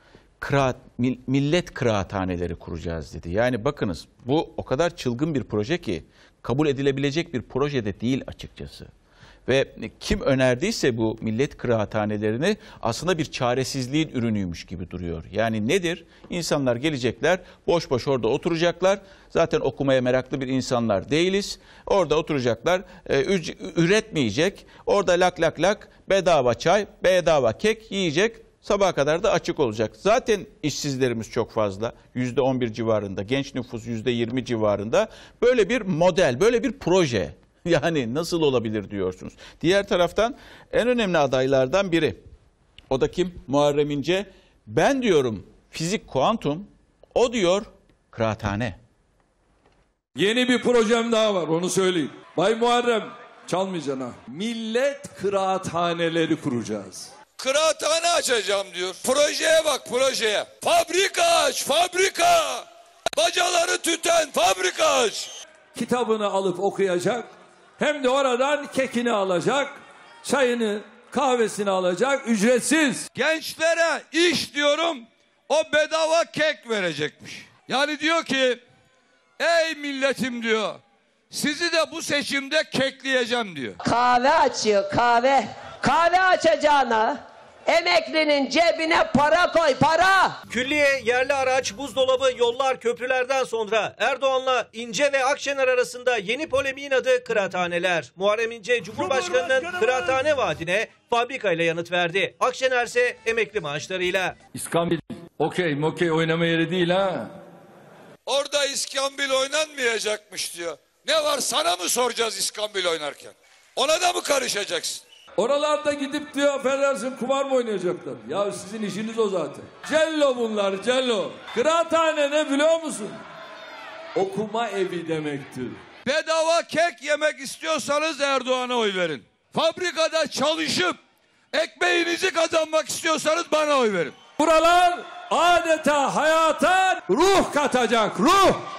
Kıraat, mil- millet kıraathaneleri kuracağız dedi. Yani bakınız bu o kadar çılgın bir proje ki kabul edilebilecek bir proje de değil açıkçası. Ve kim önerdiyse bu millet kıraathanelerini aslında bir çaresizliğin ürünüymüş gibi duruyor. Yani nedir? İnsanlar gelecekler, boş boş orada oturacaklar. Zaten okumaya meraklı bir insanlar değiliz. Orada oturacaklar, e, üretmeyecek. Orada lak lak lak bedava çay, bedava kek yiyecek. Sabaha kadar da açık olacak. Zaten işsizlerimiz çok fazla. %11 civarında, genç nüfus %20 civarında. Böyle bir model, böyle bir proje. Yani nasıl olabilir diyorsunuz. Diğer taraftan en önemli adaylardan biri. O da kim? Muharrem İnce. Ben diyorum fizik kuantum, o diyor kıraathane. Yeni bir projem daha var onu söyleyeyim. Bay Muharrem çalmayacaksın ha. Millet kıraathaneleri kuracağız. Kıraathane açacağım diyor. Projeye bak projeye. Fabrika aç fabrika. Bacaları tüten fabrika aç. Kitabını alıp okuyacak. Hem de oradan kekini alacak. Çayını kahvesini alacak ücretsiz. Gençlere iş diyorum o bedava kek verecekmiş. Yani diyor ki ey milletim diyor sizi de bu seçimde kekleyeceğim diyor. Kahve açıyor kahve. Kahve açacağına emeklinin cebine para koy para. Külliye, yerli araç, buzdolabı, yollar, köprülerden sonra Erdoğan'la İnce ve Akşener arasında yeni polemiğin adı kıraathaneler. Muharrem İnce Cumhurbaşkanı'nın kıraathane vaadine fabrikayla yanıt verdi. Akşener ise emekli maaşlarıyla. İskambil okey mokey oynama yeri değil ha. Orada iskambil oynanmayacakmış diyor. Ne var sana mı soracağız iskambil oynarken? Ona da mı karışacaksın? Oralarda gidip diyor affedersin kumar mı oynayacaklar? Ya sizin işiniz o zaten. Cello bunlar cello. Kıraathane ne biliyor musun? Okuma evi demektir. Bedava kek yemek istiyorsanız Erdoğan'a oy verin. Fabrikada çalışıp ekmeğinizi kazanmak istiyorsanız bana oy verin. Buralar adeta hayata ruh katacak ruh.